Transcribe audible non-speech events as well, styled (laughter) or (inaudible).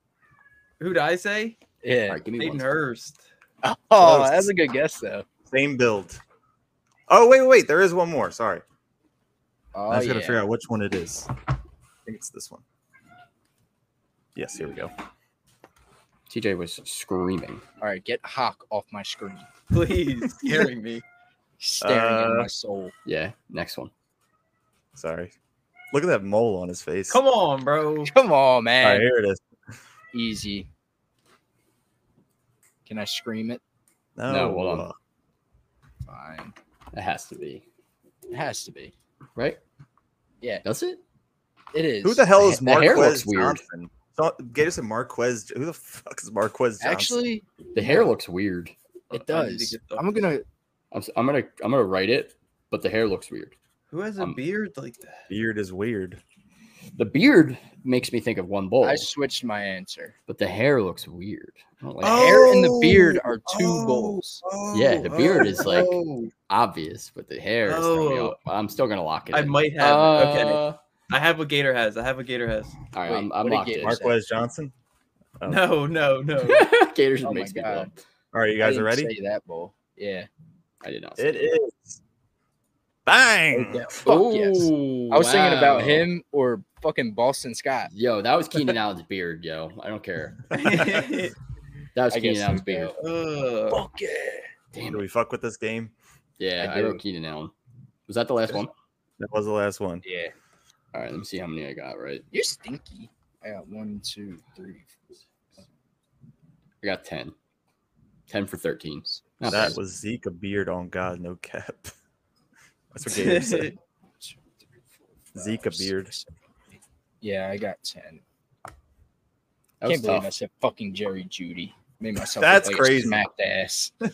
who'd I say? All Yeah. right, give me Hayden one. Hurst. Oh, Close. that's a good guess though. Same build. Oh wait, wait, there is one more. Sorry, Oh, I was gonna yeah. figure out which one it is. I think it's this one. Yes, here we go. TJ was screaming. All right, get Hawk off my screen. (laughs) Please, scaring me. He's staring Uh, at (laughs) my soul. Yeah. Next one. Sorry. Look at that mole on his face. Come on, bro. Come on, All right, man. here it is. Easy. Can I scream it? No, No, hold on. uh, Fine. It has to be It has to be. right. Yeah. Does it? It is. who the hell The is ha- the hair looks Marquez weird. Johnson? Don't- Gator said Marquez. Who the fuck is Marquez Johnson? Actually, The hair looks weird. it I need to does. get the- I'm gonna. I'm, s- I'm gonna. I'm gonna write it, but the hair looks weird. Who has a Um, beard like that? beard is weird. The beard makes me think of one bowl, I switched my answer. but the hair looks weird. I don't like The hair and the Oh, beard are two oh, goals. Yeah, the beard is like- oh. obvious, but the hair. Is throwing me Oh. off. I'm still gonna lock it. I in. might have. it. Okay, Uh, I have what Gator has. I have what Gator has. All right, Wait, I'm, I'm what did locked Gator in. Mark- Marquez Johnson. Oh. No, (laughs) no, (laughs) no. Gator Oh should my makes me God. up. All right, you I guys are didn't ready? Say that bowl. Yeah. I did not. say It is Bang. Yeah, fuck yes. Ooh, I was thinking about wow. him or fucking Boston Scott. Yo, that was Keenan Allen's beard, yo. I don't care. That was I guess Keenan Allen's so, beard. yeah. Ugh. Fuck yeah. Damn Do it. we fuck with this game? Yeah, I I, do. wrote Keenan Allen. Was that the last one? That was the last one. Yeah. All right, let me see how many I got right. You're stinky. I got one, two, three. four, six. I got 10. 10 for 13. Not bad. That was Zeke a beard on God, (laughs) no cap. That's what Gator said. One, two, three, four, five, Zeke a six, beard. seven, eight. Yeah, I got ten. That was Can't believe I tough. said fucking Jerry Judy. Made myself That's look like I crazy. smacked (laughs) the ass.